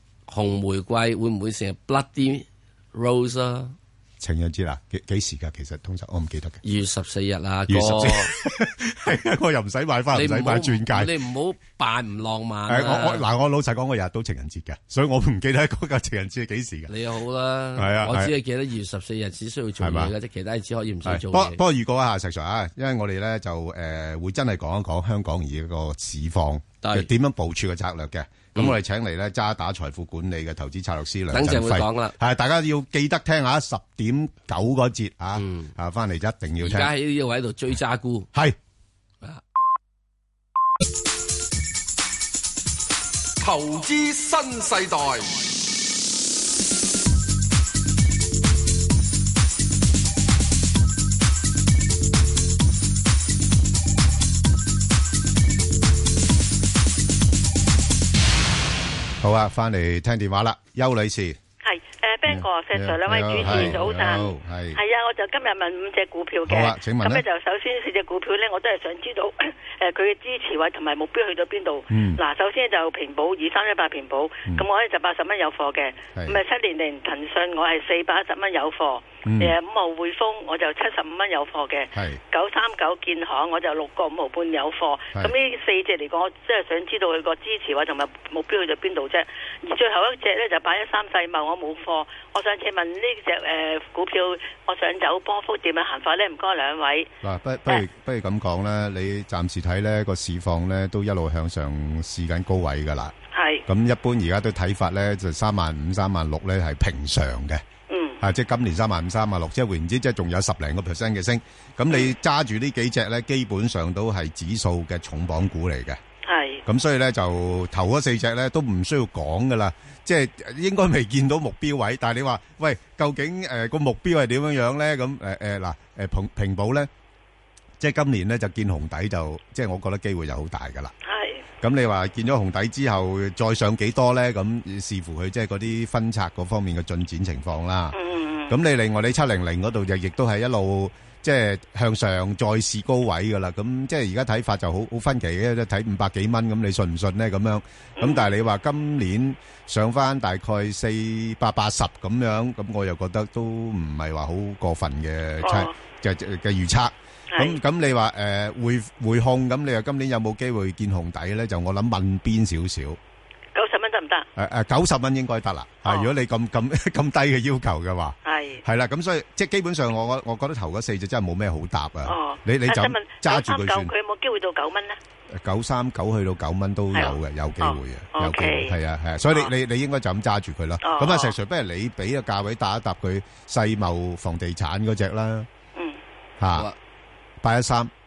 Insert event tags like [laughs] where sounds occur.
紅玫瑰會唔會成日 bloody rose 啊？情人節啊？幾幾時㗎？其實通常我唔記 [laughs] 得嘅。二月十四日啊，二月哥十係啊，我又唔使買 [laughs] 花，唔你使唔買好鑽戒。你唔好扮唔浪漫係我我啊！嗱，我老實講，我日日都情人節嘅，所以我唔記得嗰個情人節係幾時嘅。你好係啦啊，我係只係記得二月十四日只需要做係嘛嘢嘅啫，其他日子可以唔係使做不過不嘢。過預告一下石 Sir 啊，因為我哋咧就誒會真係講一講香港而家個市況，對點樣部署嘅策略嘅。咁嗯我哋請嚟咧渣打財富管理嘅投資策略師梁等振陣會輝，講啦係大家要記得聽下十點九嗰節啊嗯，啊翻嚟就一定要而聽家，喺呢個位度追渣姑，係投資新世代，好啊，翻嚟聽電話啦，邱女士，系诶，Ben 哥、石 Sir 兩位主係持早晨，嗯好係係啊，我就今日問五隻股票嘅，好啊請問啦咁咧就首先四隻股票咧，我都係想知道 [coughs] 诶佢嘅支持位同埋目標去到邊度。嗯嗱，首先就平保二三一八平保，咁我咧就八十蚊有貨嘅，係咁啊七年零騰訊我係四百一十蚊有貨，嗯诶五號匯豐我就七十五蚊有貨嘅。係九三九建行我就六個五毫半有貨，係咁呢四隻嚟講，我即係想知道佢個支持位同埋目標去到邊度啫。而最後一隻咧就八一三世茂，我冇貨。我想請問呢只誒股票，我想走波幅點樣行法咧？唔該兩位。嗱，不不如不如咁講啦，你暫時睇咧個市況咧都一路向上試緊高位㗎啦。係，咁一般而家都睇法咧，就三萬五、三萬六咧係平常嘅，嗯，啊，即係今年三萬五、三萬六，即係換言之，即係仲有十零個 percent 嘅升。咁你揸住呢幾隻咧，基本上都係指數嘅重磅股嚟嘅。係，咁所以咧就頭嗰四隻咧都唔需要講噶啦，即係應該未見到目標位。但係你話喂，究竟誒個、目標係點樣樣咧？咁誒誒嗱誒平平保咧，即係今年咧就見紅底就，即係我覺得機會就好大噶啦。係，咁你話見咗紅底之後再上幾多咧？咁視乎佢即係嗰啲分拆嗰方面嘅進展情況啦。嗯，咁你另外你七零零嗰度就亦都係一路即係向上再試高位噶啦。咁即係而家睇法就好好分歧嘅，即係睇五百幾蚊咁，你信唔信咧？咁樣咁，但係你話今年上翻大概四百八十咁樣，咁我又覺得都唔係話好過分嘅哦差嘅嘅嘅預測。咁係，咁你話誒匯匯控咁，你話今年有冇機會見紅底咧？就我諗問邊少少九十蚊得唔誒得？誒九十蚊應該得啦。啊，哦如果你咁 [laughs] 咁咁低嘅要求嘅話，係。係啦。咁所以即係基本上我我我覺得頭嗰四隻真係冇咩好答啊哦，。你你啊就想問揸住939佢算佢有冇機會到九蚊咧？九三九去到九蚊都有嘅，係有機會哦嘅，有機會 OK 係啊係啊。所以哦你你你應該就咁揸住佢啦。哦咁啊，哦石 Sir，不如你俾個價位打一搭佢世茂房地產嗰只啦嗯，好嚇啊，八一三。